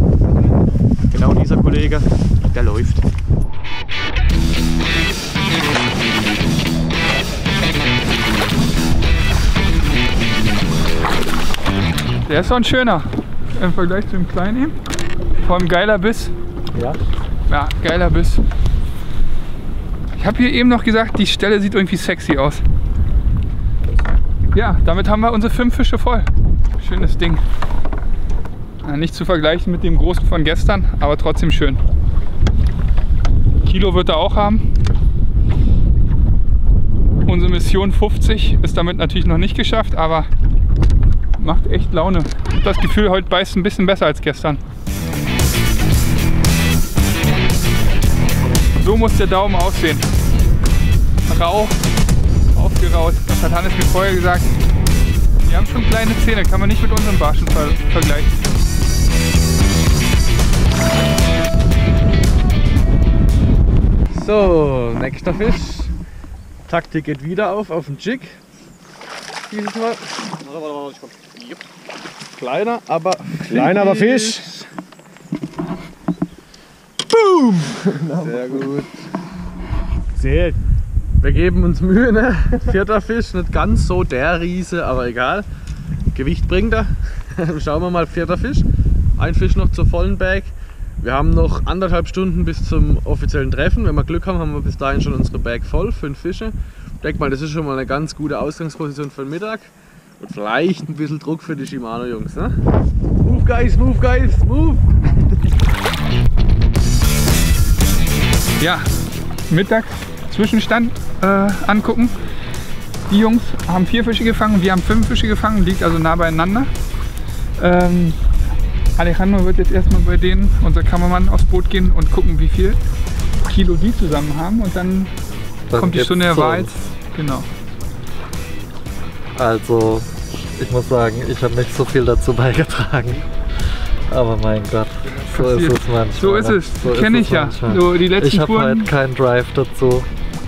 Genau dieser Kollege, der läuft. Der ist ein schöner im Vergleich zu dem kleinen. Vor allem geiler Biss. Ja. Ja, geiler Biss. Ich habe hier eben noch gesagt, die Stelle sieht irgendwie sexy aus. Ja, damit haben wir unsere fünf Fische voll. Schönes Ding. Nicht zu vergleichen mit dem großen von gestern, aber trotzdem schön. Kilo wird er auch haben. Unsere Mission 50 ist damit natürlich noch nicht geschafft, aber macht echt Laune. Ich habe das Gefühl, heute beißt ein bisschen besser als gestern. So muss der Daumen aussehen. Rau, aufgeraut. Das hat Hannes mir vorher gesagt. Die haben schon kleine Zähne, kann man nicht mit unseren Barschen ver vergleichen. So, nächster Fisch. Taktik geht wieder auf, auf den Jig. Dieses Mal. Kleiner, aber Kleiner, aber Fisch. Boom! Sehr gut. Sehr. Wir geben uns Mühe, ne? Vierter Fisch, nicht ganz so der Riese, aber egal. Gewicht bringt er. Schauen wir mal, vierter Fisch. Ein Fisch noch zur vollen Bag. Wir haben noch anderthalb Stunden bis zum offiziellen Treffen. Wenn wir Glück haben, haben wir bis dahin schon unsere Bag voll, fünf Fische. Ich denke mal, das ist schon mal eine ganz gute Ausgangsposition für den Mittag. Und vielleicht ein bisschen Druck für die Shimano-Jungs. Ne? Move guys, move guys, move! Ja, Mittag Zwischenstand äh, angucken. Die Jungs haben vier Fische gefangen, wir haben fünf Fische gefangen, liegt also nah beieinander. Ähm, Alejandro wird jetzt erstmal bei denen, unser Kameramann, aufs Boot gehen und gucken, wie viel Kilo die zusammen haben und dann, dann kommt die Stunde der Wahrheit. Genau. Also, ich muss sagen, ich habe nicht so viel dazu beigetragen. Aber mein Gott, so Passiert. ist es manchmal. So ist es, so kenne ich ja. So, die letzten ich habe halt keinen Drive dazu.